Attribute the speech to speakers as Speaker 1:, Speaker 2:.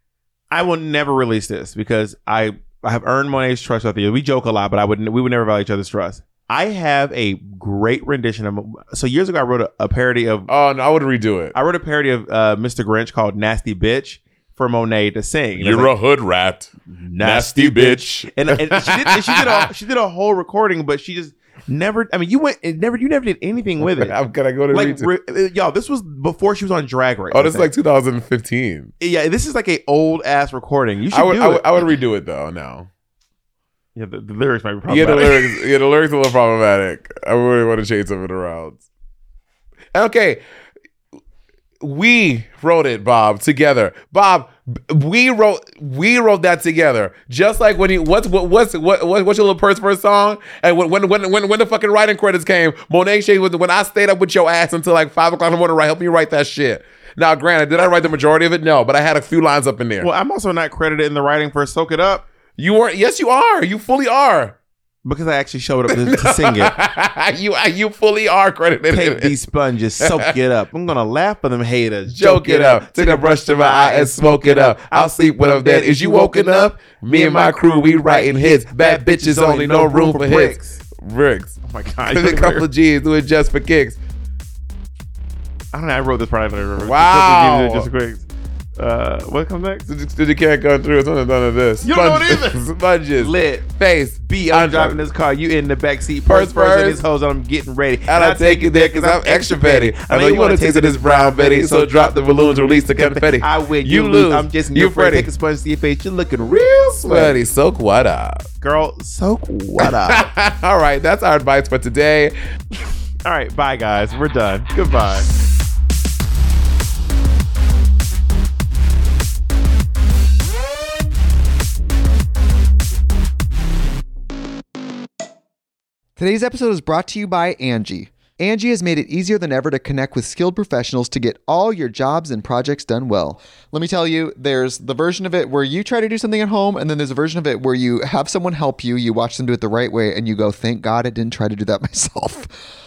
Speaker 1: I will never release this because I I have earned Monet's trust with you. We joke a lot, but I would we would never value each other's trust. I have a great rendition of. So years ago, I wrote a, a parody of.
Speaker 2: Oh no, I would redo it.
Speaker 1: I wrote a parody of uh, Mr. Grinch called "Nasty Bitch" for Monet to sing. And
Speaker 2: You're
Speaker 1: like,
Speaker 2: a hood rat, nasty bitch.
Speaker 1: and, and she did and she did a she did a whole recording, but she just never. I mean, you went it never you never did anything with it.
Speaker 2: I'm gonna go to
Speaker 1: like re- uh, y'all. This was before she was on Drag Race.
Speaker 2: Oh,
Speaker 1: I
Speaker 2: this is like 2015.
Speaker 1: Yeah, this is like a old ass recording. You should
Speaker 2: I would,
Speaker 1: do
Speaker 2: I
Speaker 1: it.
Speaker 2: I would redo it though. Now,
Speaker 1: yeah, the, the lyrics might be
Speaker 2: yeah, the lyrics, yeah, the lyrics are a little problematic. I really want to change some of it around. Okay, we wrote it, Bob, together. Bob, we wrote we wrote that together. Just like when you what's what what's what, what what's your little purse first song? And when when when when, when the fucking writing credits came, Monet Shade was when I stayed up with your ass until like five o'clock in the morning, right? Help me write that shit. Now, granted, did I write the majority of it? No, but I had a few lines up in there.
Speaker 1: well, I'm also not credited in the writing for "Soak It Up"
Speaker 2: You weren't. Yes, you are. You fully are.
Speaker 1: Because I actually showed up to, to sing it.
Speaker 2: you you fully are credited.
Speaker 1: Take these sponges, soak it up. I'm gonna laugh for them haters.
Speaker 2: Joke it up. Take a brush to my eye and smoke it up. I'll sleep when I'm dead. Is you woken up? Me and my crew, we writing hits. Bad bitches only, no room for hits. Bricks.
Speaker 1: Oh my god!
Speaker 2: Me a couple of G's, do it just for kicks.
Speaker 1: I don't know. I wrote this probably.
Speaker 2: Wow.
Speaker 1: Just quick. Uh, what comes next?
Speaker 2: Did you, did you can't go through? It's none of none of this.
Speaker 1: You don't know it
Speaker 2: Sponges.
Speaker 1: either.
Speaker 2: Sponges.
Speaker 1: Lit.
Speaker 2: Face.
Speaker 1: B, I'm
Speaker 2: I'm
Speaker 1: driving this car. You in the back seat. First
Speaker 2: Purse
Speaker 1: purse, and
Speaker 2: first.
Speaker 1: hose. I'm getting ready.
Speaker 2: And I take you there because I'm extra petty. I know you want to taste of this brown Betty, so drop the balloons, release the confetti.
Speaker 1: I win.
Speaker 2: You
Speaker 1: You,
Speaker 2: lose.
Speaker 1: lose. I'm just
Speaker 2: You
Speaker 1: you Freddy.
Speaker 2: Freddy.
Speaker 1: Take a sponge to your face. You're looking real sweaty.
Speaker 2: Sweaty, soak what up?
Speaker 1: Girl, soak what up?
Speaker 2: All right, that's our advice for today.
Speaker 1: All right, bye guys. We're done. Goodbye.
Speaker 3: Today's episode is brought to you by Angie. Angie has made it easier than ever to connect with skilled professionals to get all your jobs and projects done well. Let me tell you, there's the version of it where you try to do something at home, and then there's a version of it where you have someone help you, you watch them do it the right way, and you go, thank God I didn't try to do that myself.